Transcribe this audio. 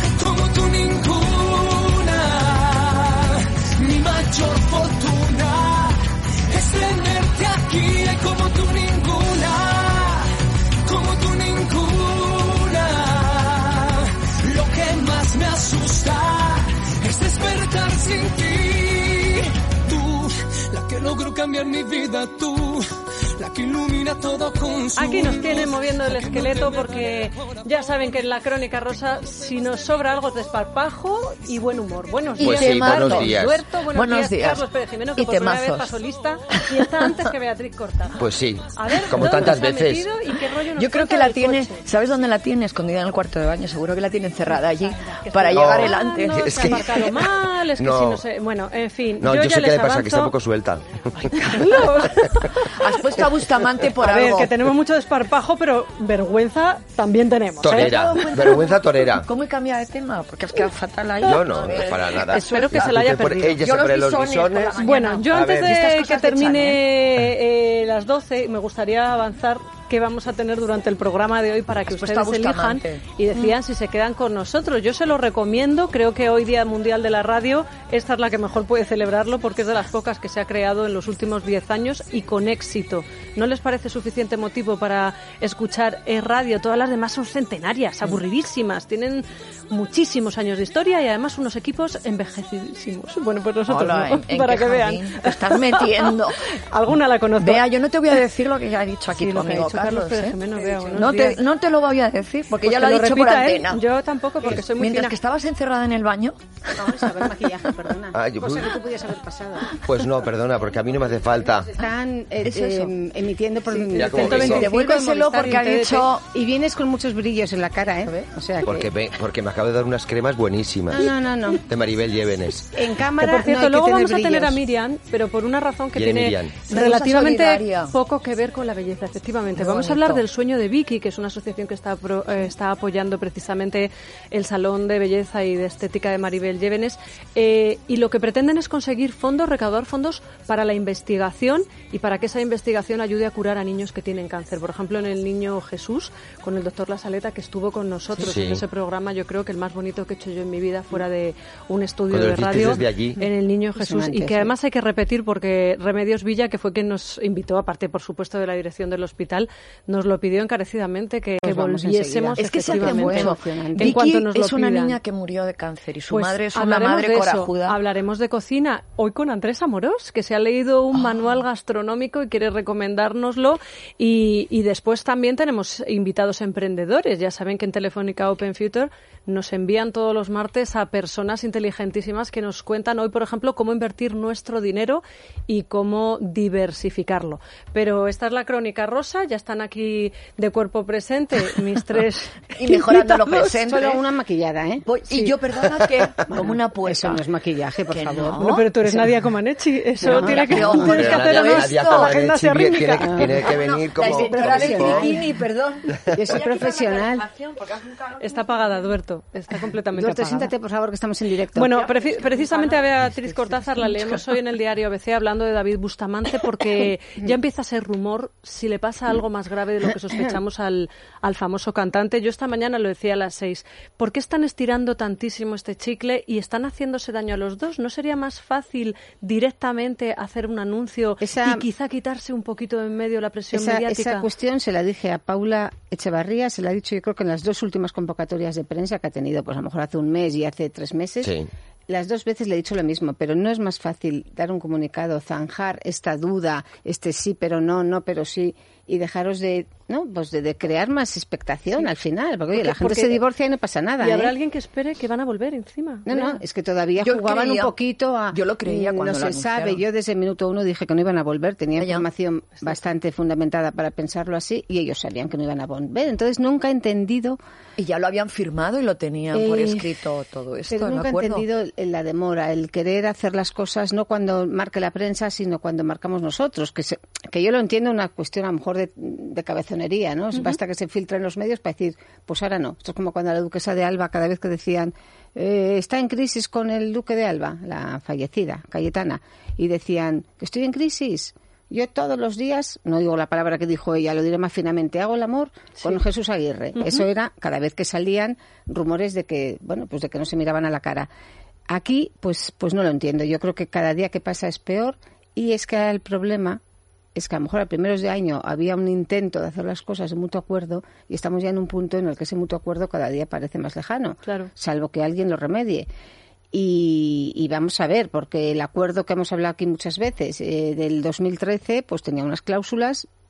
como tú ninguna. Mi mayor fortuna es tenerte aquí y como tú ninguna, como tú ninguna. Lo que más me asusta es despertar sin ti. Tú, la que logró cambiar mi vida, tú, la que ilumina todo con su Aquí nos tienen luz, moviendo el la que no teme a esqueleto la porque mejor ya saben que en la crónica rosa si nos sobra algo es desparpajo y buen humor. Buenos Y Pues días. temazos. Carlos Buenos días. Duerto, buenos, Buenos días, días. Carlos Pérez Jimeno, que Y por primera vez temazos. pasó lista y está antes que Beatriz Corta. Pues sí, A ver, como ¿dónde tantas se ha veces. metido y qué rollo nos Yo creo cuenta que la del tiene, coche? ¿sabes dónde la tiene? Escondida en el cuarto de baño, seguro que la tiene encerrada allí Ah, para llegar el antes. No, Es se ha que- marcado mal, es que No. si no sé... Bueno, en fin, No, yo, yo, ya sé qué les le pasa, que está un avanzo- poco suelta. Carlos. Has puesto a Bustamante por a ver, algo. que tenemos mucho desparpajo, pero vergüenza también tenemos. ¿eh? ¿Te has Torera, dado cuenta? vergüenza torera. ¿Cómo he cambiado de tema? Porque has quedado fatal ahí. No, no, no, para nada. Pues Espero que se la haya Dice por- perdido. Yo Ella se los pone los bisones por la bisones. mañana. Bueno, yo A antes ver. Estas de cosas que te termine echan, eh, las 12, me gustaría avanzar qué vamos a tener durante el programa de hoy para que Has puesto ustedes a elijan Bustamante. Mm. y decidan si se quedan con nosotros. Yo se lo recomiendo, creo que hoy Día Mundial de la Radio, esta es la que mejor puede celebrarlo porque es de las pocas que se ha creado en los últimos 10 años y con éxito. ¿No les parece suficiente motivo para escuchar eh, radio? Todas las demás son Mm. centenarias, aburridísimas, tienen muchísimos años de historia y además unos equipos envejecidísimos. Bueno, pues nosotros Hola, no, ¿en- en para qué que vean. jardín te estás metiendo? Alguna la conozco. Vea, yo no te voy a decir lo que ya ha dicho aquí Sí, tu lo que ha amigo dicho Carlos Carlos. Pérez ¿eh? Jimeno, Bea, buenos no, te, días. no te lo voy a decir, porque Pues ya que lo ha lo dicho por repita él, antena. yo tampoco, porque soy muy Mientras fina. que estabas encerrada en el baño, Vamos a ver maquillaje, perdona. Ah, yo- cosa que tú podías haber pasado. Pues no, perdona, porque a mí no me hace falta. Están eh, ¿Es eso? eh, emitiendo por ya como 125 que- Devuélveselo en Movistar porque ha y en TDT. dicho- Y vienes con muchos brillos en la cara, ¿eh? O sea que... Porque me, porque me acabo de dar unas cremas buenísimas. No, no, no, no. De Maribel Llévenes. En Que, cámara por cierto, no hay luego que tener vamos a tener brillos. a Miriam, pero por una razón que Viene tiene Miriam. relativamente Solidaria. poco que ver con la belleza, efectivamente. Muy vamos a bonito. hablar del Sueño de Vicky, que es una asociación que está, pro- eh, está apoyando precisamente el Salón de Belleza y de Estética de Maribel Llévenes. eh, y lo que pretenden es conseguir fondos, recaudar fondos para la investigación y para que esa investigación ayude a curar a niños que tienen cáncer. Por ejemplo, en el niño Jesús, con el doctor La Saleta, que estuvo con nosotros Sí. en ese programa, yo creo que el más bonito que he hecho yo en mi vida fuera de un estudio Cuando de lo hicisteis radio desde allí. en el Niño Jesús y Impresionante, que sí. además hay que repetir porque Remedios Villa, que fue quien nos invitó, aparte por supuesto de la dirección del hospital, nos lo pidió encarecidamente que, que Pues vamos volviésemos. enseguida. es que se hace efectivamente. mucho. Emocionante. En Vicky cuanto nos lo es una pidan. niña que murió de cáncer y su Pues madre es una hablaremos madre de eso. corajuda. Hablaremos de cocina hoy con Andrés Amorós, que se ha leído un Ah. manual gastronómico y quiere recomendárnoslo. Y, y después también tenemos invitados emprendedores. Ya saben que en Telefónica Open Future nos envían todos los martes a personas inteligentísimas que nos cuentan hoy, por ejemplo, cómo invertir nuestro dinero y cómo diversificarlo. Pero esta es la crónica rosa. Ya están aquí de cuerpo presente mis tres Y mejorando lo invitados. presente. Solo una maquillada, ¿eh? Voy- Y yo, perdona, que como una puesta. Eso no es maquillaje, por Que favor. no. Bueno, pero tú eres Nadia Comaneci, eso No, tiene que, pero- tienes Pero que hacer Nadia- además Nadia la Comaneci agenda viene- serrímica. tiene, tiene que venir La como... escritora del como- bikini, perdón. Yo soy profesional. Está apagada, Duerto, está completamente Duarte, apagada. siéntate, por favor, que estamos en directo. Bueno, prefi- precisamente a Beatriz Cortázar la leemos hoy en el diario ABC hablando de David Bustamante porque ya empieza a ser rumor si le pasa algo más grave de lo que sospechamos al, al famoso cantante. Yo esta mañana lo decía a las seis. ¿Por qué están estirando tantísimo este chicle y están haciéndose daño a los dos? ¿No sería más fácil directamente hacer un anuncio Esa- y quizá quitarse un poquito de en medio la presión Esa, mediática? esa cuestión se la dije a Paula Echevarría, se la he dicho yo creo que en las dos últimas convocatorias de prensa que ha tenido, pues a lo mejor hace un mes y hace tres meses. Sí. Las dos veces le he dicho lo mismo, pero no es más fácil dar un comunicado, zanjar esta duda, este sí, pero no, no, pero sí, y dejaros de, no, pues de, de crear más expectación al final, porque, oye, Porque- la gente porque- se divorcia y no pasa nada. Y ¿eh? habrá alguien que espere que van a volver encima. No, Mira. no, es que todavía Yo jugaban creía- un poquito a... yo lo creía mm, cuando lo No se sabe, anunciaron. yo desde el minuto uno dije que no iban a volver, tenía Ya, ya. información bastante fundamentada para pensarlo así y ellos sabían que no iban a volver. Entonces nunca he entendido... Y ya lo habían firmado y lo tenían por eh, escrito todo esto, pero me nunca he acuerdo. entendido el- la demora, el querer hacer las cosas no cuando marque la prensa, sino cuando marcamos nosotros, que se- que yo lo entiendo una cuestión a lo mejor de, de cabezonería, ¿no? Basta que se filtre en los medios para decir, pues ahora no. Esto es como cuando la duquesa de Alba, cada vez que decían, eh, está en crisis con el duque de Alba, la fallecida, Cayetana, y decían, estoy en crisis. Yo todos los días, no digo la palabra que dijo ella, lo diré más finamente, hago el amor con Jesús Aguirre. Eso era cada vez que salían rumores de que, bueno, pues de que no se miraban a la cara. Aquí, pues, pues no lo entiendo. Yo creo que cada día que pasa es peor y es que ahora el problema es que a lo mejor a primeros de año había un intento de hacer las cosas de mutuo acuerdo y estamos ya en un punto en el que ese mutuo acuerdo cada día parece más lejano, Claro. salvo que alguien lo remedie. Y, y vamos a ver, porque el acuerdo que hemos hablado aquí muchas veces eh, del 2013, pues tenía unas cláusulas